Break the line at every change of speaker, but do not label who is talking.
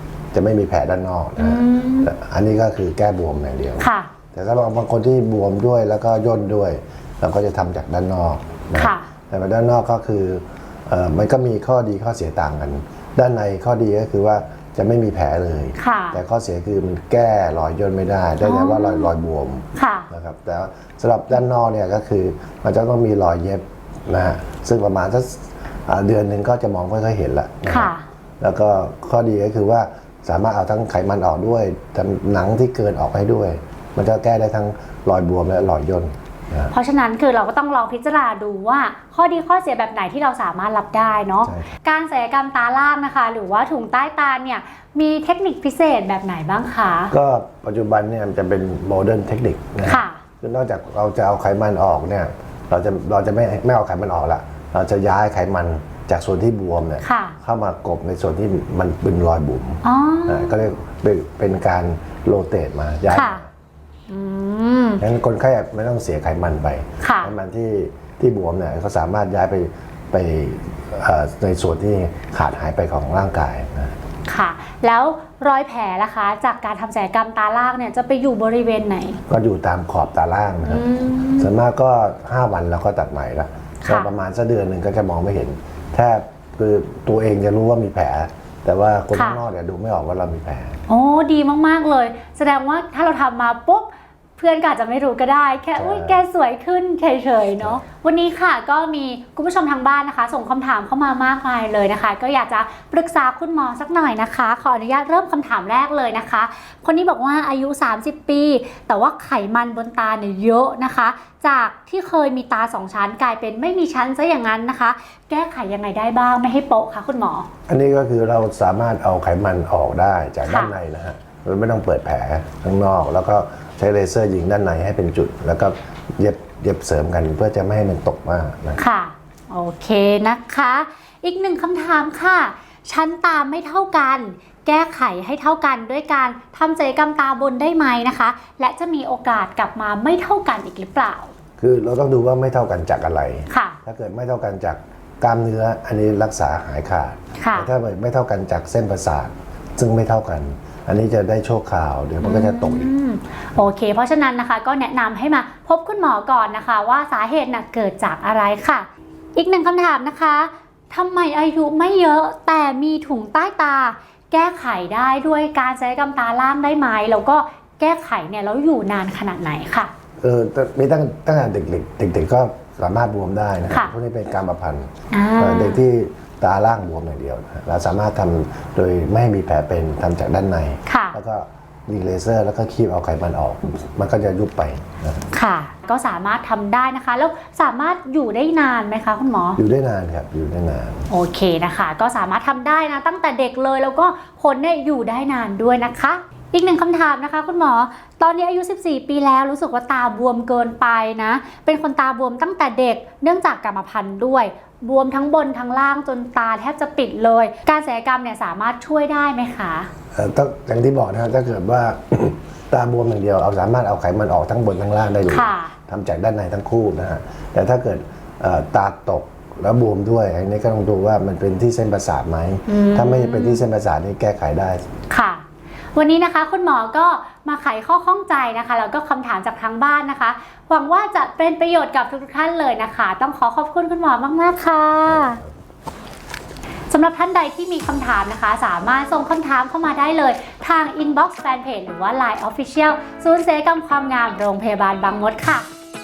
จะไม่มีแผลด้านนอกนะฮะ
อืม
แต่อันนี้ก็คือแก้บวมอย่างเดียว
ค่ะ
แต่ถ้าบางคนที่บวมด้วยแล้วก็ย่นด้วย เราก็จะทำจากด้านนอกนะ
ค่ะ
แต่ว่าด้านนอกก็คือเออมันก็มีข้อดีข้อเสียต่างกัน ด้านในข้อดีก็คือว่าจะไม่มีแผลเลย
ค่ะ
แต่ข้อเสียคือมันแก้รอยย่นไม่ได้ ได้แต่ว่ารอยรอยบวม
ค่ะ
นะครับแต่สำหรับด้านนอกเนี่ยก็คือมันจะต้องมีรอยเย็บนะฮะซึ่งประมาณสักอ่าเดือนหนึ่งก็จะมองไม่ค่อยเห็นละนะ
ค่ะ
แล้วก็ข้อดีก็คือว่า สามารถเอาทั้งไขมันออกด้วยทั้งหนังที่เกินออกให้ด้วย มันก็แก้ได้ทั้งรอยบวมและรอยย่นนะ
เพราะฉะนั้นคือเราก็ต้องลองพิจารณาดูว่า ข้อดีข้อเสียแบบไหนที่เราสามารถรับได้เนาะ
ใช่
การศัลยกรรมตาล่างนะคะ หรือว่าถุงใต้ตาเนี่ยมีเทคนิคพิเศษแบบไหนบ้างคะ
ก็ปัจจุบันเนี่ยมันจะเป็นโมเดิร์นเทคนิคนะฮะ
ค่ะ
คือนอกจากเราจะเอาไขมันออกเนี่ยเราจะเราจะไม่ไม่เอาไขมันออกละเราจะย้ายไขมัน จากส่วนที่บวมเนี่ย
ค่ะ
เข้ามากบในส่วนที่มันเป็นรอยบุ๋ม
อ๋อ
นะก็เรียกเป็นเป็นการโรเตทมาย้าย
ค่ะอืม
งั้นคนไข้ไม่ต้องเสียไขมันไป
ค่ะ
ไขมันที่ที่บวมเนี่ยเขาสามารถย้ายไปไปเอ่อในส่วนที่ขาดหายไปของร่างกายนะ
ค่ะ แล้วรอยแผลล่ะคะ จากการทำศัลยกรรมตาล่างเนี่ยจะไปอยู่บริเวณไหน
ก็อยู่ตามขอบตาล่างนะครับ
อืม
ส่วนมากก็ 5 วันแล้วก็ตัดใหม่ละ
ค่ะ
ก็ประมาณสักเดือนหนึ่งก็จะมองไม่เห็น แทบคือตัวเองจะรู้ว่ามีแผล แต่ว่าคนข้างนอกเนี่ยดูไม่ออกว่าเรามีแผล
โอ้ดีมากๆเลย แสดงว่าถ้าเราทำมาปุ๊บ เพื่อนก็อาจจะไม่รู้ก็ได้ แค่อุ้ยแกสวยขึ้นเฉยๆเนาะวันนี้ค่ะก็มีคุณผู้ชมทางบ้านนะคะ ส่งคำถามเข้ามามากมายเลยนะคะ ก็อยากจะปรึกษาคุณหมอสักหน่อยนะคะ ขออนุญาตเริ่มคำถามแรกเลยนะคะ คนนี้บอกว่าอายุ 30 ปี แต่ว่าไขมันบนตาเนี่ยเยอะนะคะ จากที่เคยมีตาสองชั้นกลายเป็นไม่มีชั้นซะอย่างนั้นนะคะ แก้ไขยังไงได้บ้างไม่ให้โปะคะคุณหมอ
อันนี้ก็คือเราสามารถเอาไขมันออกได้จาก
ค่ะ
ด้านในนะฮะ โดยไม่ต้องเปิดแผลข้างนอก แล้วก็ใช้เลเซอร์ยิงด้านในให้เป็นจุด แล้วก็เย็บเย็บเสริมกันเพื่อจะไม่ให้มันตกมากนะ
ค่ะ โอเคนะคะ อีกหนึ่งคำถามค่ะ ชั้นตาไม่เท่ากัน แก้ไขให้เท่ากันด้วยการทำศัลยกรรมตาบนได้ไหมนะคะ และจะมีโอกาสกลับมาไม่เท่ากันอีกหรือเปล่า
คือเราต้องดูว่าไม่เท่ากันจากอะไร
ค่ะ
ถ้าเกิดไม่เท่ากันจากกล้ามเนื้ออันนี้รักษาหายขาด
ค่ะ
แต่ถ้าไม่เท่ากันจากเส้นประสาทซึ่งไม่เท่ากัน อันนี้จะได้โชคข่าวเดี๋ยวมันก็จะตกอีก
อืมโอเค เพราะฉะนั้นนะคะก็แนะนำให้มาพบคุณหมอก่อนนะคะ ว่าสาเหตุน่ะเกิดจากอะไรค่ะ อีกหนึ่งคำถามนะคะทำไมอายุไม่เยอะแต่มีถุงใต้ตา แก้ไขได้ด้วยการศัลยกรรมตาล่างได้ไหมแล้วก็แก้ไขเนี่ยแล้วอยู่นานขนาดไหนค่ะ
เออแต่มีตั้งตั้งแต่เด็กๆเด็กๆก็สามารถบวมได้นะครับ
ค่ะ
พวกนี้เป็นการประพันธ์
อ่า
เอ่อเด็กที่ ตาล่างบวมอย่างเดียวนะฮะเราสามารถทำโดยไม่ให้มีแผลเป็นทำจากด้านใน
ค่ะ
แล้วก็ยิงเลเซอร์แล้วก็คีบเอาไขมันออก มันก็จะยุบไปนะ
ค่ะ ก็สามารถทำได้นะคะ แล้วสามารถอยู่ได้นานไหมคะคุณหมอ
อยู่ได้นานครับอยู่ได้นาน
โอเคนะคะ ก็สามารถทำได้นะตั้งแต่เด็กเลยแล้วก็ผลเนี่ยอยู่ได้นานด้วยนะคะ อีกหนึ่งคำถามนะคะ คุณหมอ ตอนนี้อายุ 14 ปีแล้วรู้สึกว่าตาบวมเกินไปนะ เป็นคนตาบวมตั้งแต่เด็กเนื่องจากกรรมพันธุ์ด้วย บวมทั้งบนทั้งล่างจนตาแทบจะปิดเลย การศัลยกรรมเนี่ยสามารถช่วยได้ไหมคะ
เอ่อต้องอย่างที่บอกนะครับถ้าเกิดว่าตาบวมอย่างเดียวเอาสามารถเอาไขมันออกทั้งบนทั้งล่างได้เลย
ค่ะ
ทำจากด้านในทั้งคู่นะฮะแต่ถ้าเกิดเอ่อตาตกแล้วบวมด้วยอันนี้ก็ต้องดูว่ามันเป็นที่เส้นประสาทไหม
อืม
ถ้าไม่เป็นที่เส้นประสาทนี่แก้ไขได้
ค่ะ วันนี้นะคะคุณหมอก็มาไขข้อข้องใจนะคะแล้วก็คำถามจากทางบ้านนะคะ หวังว่าจะเป็นประโยชน์กับทุกท่านเลยนะคะ ต้องขอขอบคุณคุณหมอมากๆค่ะสำหรับท่านใดที่มีคำถามนะคะ สามารถส่งคำถามเข้ามาได้เลย ทาง inbox fanpage หรือว่า line official ศูนย์เสกรรมความงามโรงพยาบาลบางมดค่ะ